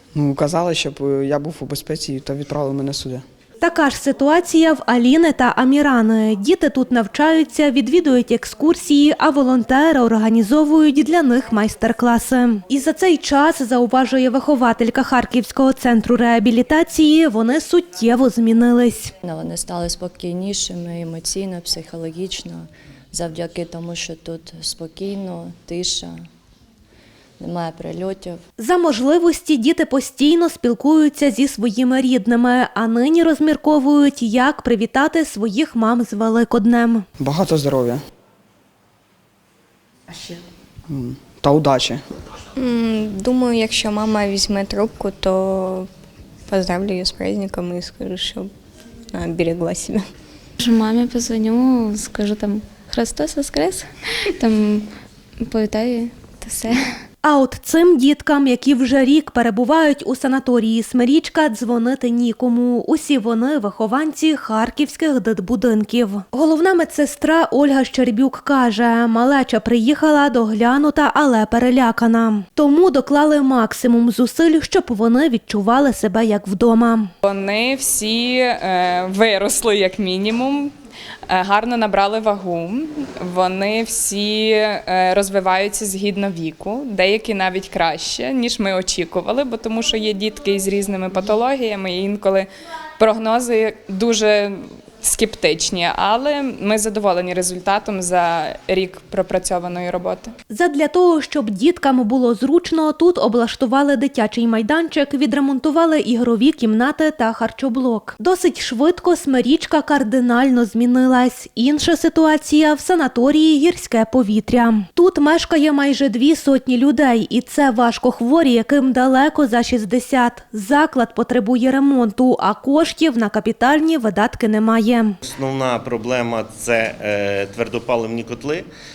Ну, казали, щоб е, я був у безпеці та відправили мене сюди. Така ж ситуація в Аліни та Амірани. Діти тут навчаються, відвідують екскурсії, а волонтери організовують для них майстер-класи. І за цей час, зауважує вихователька Харківського центру реабілітації, вони суттєво змінились. Вони стали спокійнішими емоційно, психологічно, завдяки тому, що тут спокійно, тиша, немає прильотів. За можливості діти постійно спілкуються зі своїми рідними, а нині розмірковують, як привітати своїх мам з Великоднем. Багато здоров'я А ще? та удачі. Думаю, якщо мама візьме трубку, то поздравлю її з праздником і скажу, щоб вона берегла себе. Мамі позвоню, скажу там Христос Воскрес, там повітаю та все. А от цим діткам, які вже рік перебувають у санаторії Смирічка, дзвонити нікому. Усі вони вихованці харківських дитбудинків. Головна медсестра Ольга Щербюк каже, малеча приїхала доглянута, але перелякана. Тому доклали максимум зусиль, щоб вони відчували себе як вдома. Вони всі е, виросли як мінімум, гарно набрали вагу. Вони всі е, розвиваються згідно віку, деякі навіть краще, ніж ми очікували, бо тому що є дітки з різними патологіями, і інколи прогнози дуже скептичні, але ми задоволені результатом за рік пропрацьованої роботи. Задля того, щоб діткам було зручно, тут облаштували дитячий майданчик, відремонтували ігрові кімнати та харчоблок. Досить швидко смирічка кардинально змінилась. Інша ситуація в санаторії гірське повітря. Тут мешкає майже дві сотні людей, і це важко хворі, яким далеко за 60. Заклад потребує ремонту, а коштів на капітальні видатки немає. Основна проблема це е, твердопаливні котли,